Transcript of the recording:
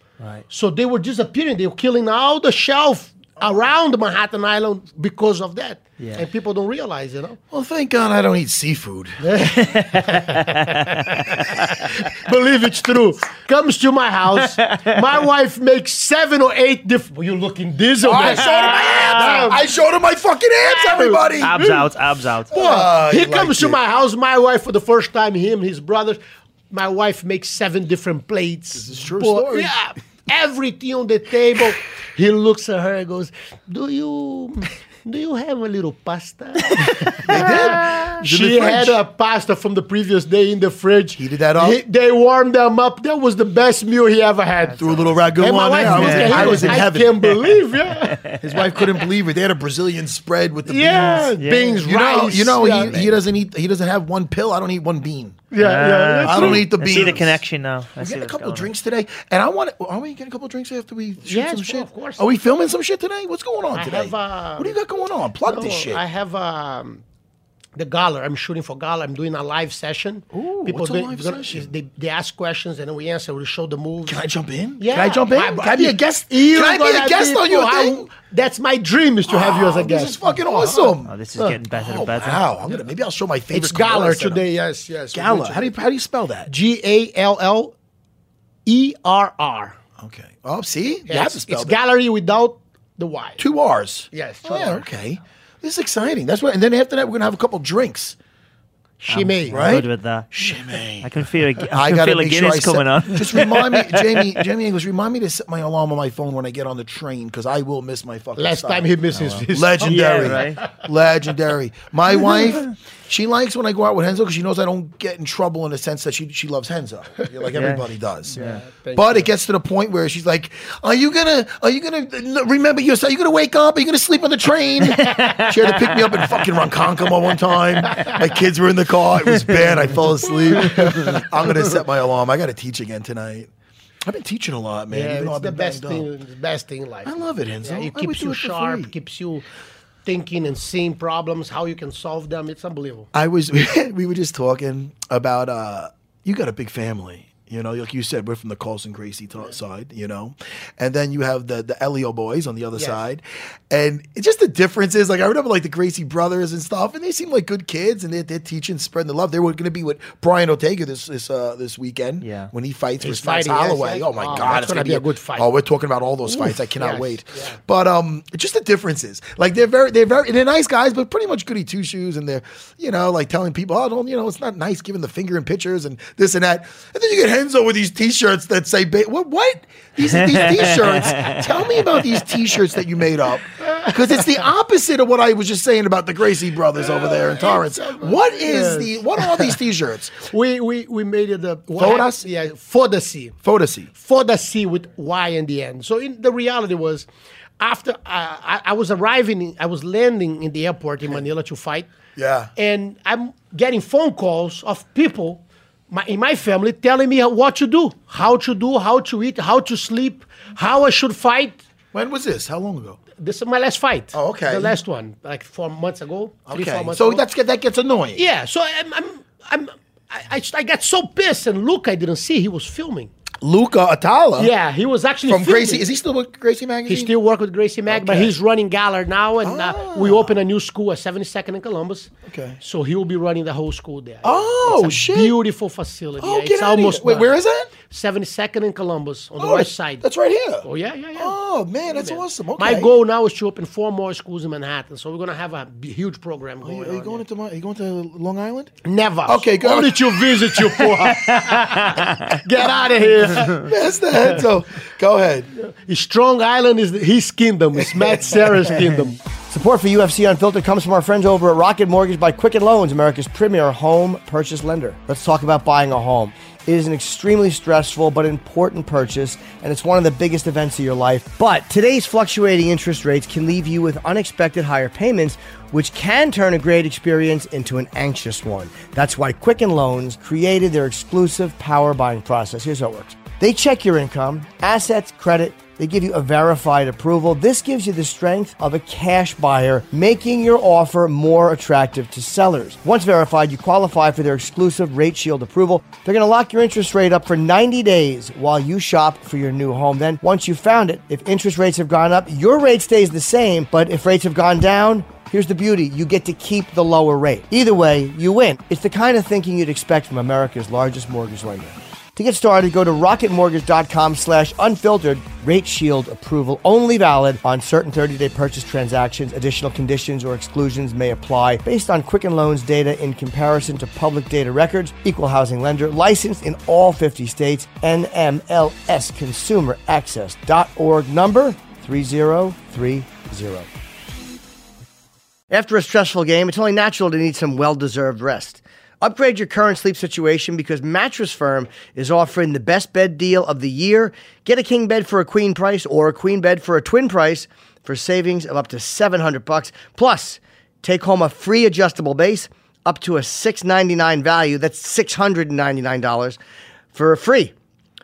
Right. So they were disappearing. They were killing all the shelf around Manhattan Island because of that. Yeah. And people don't realize, you know. Well, thank God I don't eat seafood. Believe it's true. Comes to my house. My wife makes seven or eight different. You're looking this or Oh, I that. showed him my abs. I showed him my fucking abs, everybody. Abs out, abs out. Boy, Ah, he you comes liked to it. my house. My wife for the first time. Him, his brothers. My wife makes seven different plates. This is true story. Yeah, everything on the table. He looks at her and goes, "Do you, do you have a little pasta?" she fridge. had a pasta from the previous day in the fridge. He did that up? they warmed them up. That was the best meal he ever had. Threw a little ragu And my on wife there. I was, looked in, at him I was in like, heaven. I can't believe, yeah. His wife couldn't believe it. They had a Brazilian spread with the Yeah, beans. beans, you know, rice, You know, yeah. he, he doesn't eat. He doesn't have one pill. I don't eat one bean. Yeah, yeah, I don't eat the I see the beans. connection now. I We're see getting a what's couple going on. drinks today, and I want. Are we getting a couple drinks after we shoot Yes, some well, shit? of course. Are we filming some shit today? What's going on I today? have, uh, what do you got going on? Plug No, this shit. Oh, I have um, the gala. I'm shooting for gala. I'm doing a live session. Ooh, what's a they, live session? They, they ask questions and then we answer. We show the movie. Can I jump in? Yeah, Can I jump in? I- Can I be a guest? You're Can I be gonna a guest on your I- thing? that's my dream is to have you as a Oh, guest. This is fucking awesome. Oh, this is getting better Oh, and better. Wow, I'm gonna maybe I'll show my favorite. it's gala colors that I'm- today. Yes, yes. we're Gala. doing How do you how do you spell that? G A L L E R R. Okay. Oh, see, you have Yes, to spell It's that. gallery without the Y. Two R's. Yes, two Oh, yeah, Rs. okay. This is exciting. That's what. And then after that, we're gonna have a couple drinks. Shimei. I'm right? good with that. Shimmy. I can feel a, gu- I I can gotta feel a make sure I Guinness set- coming on. Just remind me, Jamie, Jamie English, remind me to set my alarm on my phone when I get on the train because I will miss my fucking. Last stop. Oh, time he missed his his- legendary, Yeah, legendary. My wife, she likes when I go out with Henzo because she knows I don't get in trouble in the sense that she she loves Henzo, like everybody does. but it gets to the point where she's like, "Are you gonna? Are you gonna remember yourself? Are you gonna wake up? Are you gonna sleep on the train?" she had to pick me up in fucking Ronkonkoma one time. My kids were in the car. It was bad. I fell asleep. I'm gonna set my alarm. I got to teach again tonight. I've been teaching a lot, man. Yeah, even though it's I've the been best banged up. thing. The best thing in life. I love it, Enzo. Yeah, I it would keeps do you it for sharp. free. Keeps you thinking and seeing problems, how you can solve them. It's unbelievable. I was we were just talking about uh you got a big family. You know, like you said, we're from the Carlson Gracie t- side, you know, and then you have the the Elio boys on the other Yes. side, and it, just the difference is like I remember like the Gracie brothers and stuff, and they seem like good kids, and they're, they're teaching, spreading the love. They were going to be with Brian Ortega this this uh, this weekend, Yeah. when he fights He's with Max fighting, yes, Holloway. yes. Oh my Oh, God, that's it's gonna going to be a good fight. Oh, we're talking about all those fights. I cannot yes, wait. yeah. But um, just the differences. Like they're very, they're very, they're nice guys, but pretty much goody two shoes. And they're, you know, like telling people, oh, don't, you know, it's not nice giving the finger in pictures and this and that. And then you get Henzo with these T-shirts that say, ba- what, what? These these T-shirts. Tell me about these T-shirts that you made up, because it's the opposite of what I was just saying about the Gracie brothers over there in Torrance. What is the? What are these T-shirts? We we we made it the Fodas? Yeah, for the sea. Photosy. for the C with Y in the end. So in the reality was, after uh, I, I, I was arriving, in- I was landing in the airport in Manila to fight. Yeah. And I'm getting phone calls of people my, in my family telling me what to do, how to do, how to eat, how to sleep, how I should fight. When was this? How long ago? This is my last fight. Oh, okay. The last one, like four months ago. Three, four Okay, months so ago. that's that gets annoying. yeah. So I'm I'm, I'm I, I, I got so pissed, and look, I didn't see he was filming. Luca Atala. Yeah, he was actually From filming. Gracie, is he still with Gracie magazine? He still work with Gracie Mack, but Okay. Ah. he's running Gallard now, and uh, we open a new school at 72nd in Columbus. Okay. So he will be running the whole school there. Oh, It's a shit. Beautiful facility. Oh, Yeah, get it's out almost of here. Wait, done. where is that? 72nd in Columbus on the Oh, west side. That's right here. Oh yeah, yeah, yeah. Oh man, that's Yeah. awesome. Okay. My goal now is to open four more schools in Manhattan, so we're gonna have a b- huge program Are going. you, are you on going there. to are you going to Long Island? Never. Okay, go- Only to visit you, porra. Get out of here. That's the Henzo. Go ahead. Strong Island is his kingdom. It's Matt Sarah's kingdom. Support for UFC Unfiltered comes from our friends over at Rocket Mortgage by Quicken Loans, America's premier home purchase lender. Let's talk about buying a home. It is an extremely stressful but important purchase, and it's one of the biggest events of your life. But today's fluctuating interest rates can leave you with unexpected higher payments, which can turn a great experience into an anxious one. That's why Quicken Loans created their exclusive power buying process. Here's how it works they check your income, assets, credit, They give you a verified approval. This gives you the strength of a cash buyer, making your offer more attractive to sellers. Once verified, you qualify for their exclusive Rate Shield approval. They're going to lock your interest rate up for 90 days while you shop for your new home. Then, once you found it, if interest rates have gone up, your rate stays the same, but if rates have gone down, Here's the beauty you get to keep the lower rate. Either way, you win. It's the kind of thinking you'd expect from America's largest mortgage lender. To get started, go to rocketmortgage.com slash unfiltered. Rate shield approval only valid on certain 30-day purchase transactions. Additional conditions or exclusions may apply based on Quicken Loans data in comparison to public data records. Equal housing lender licensed in all 50 states. NMLS consumeraccess.org number 3030. After a stressful game, it's only natural to need some well deserved rest. Upgrade your current sleep situation because Mattress Firm is offering the best bed deal of the year. Get a king bed for a queen price or a queen bed for a twin price for savings of up to 700 bucks. Plus, take home a free adjustable base up to a 699 value. That's $699 for free.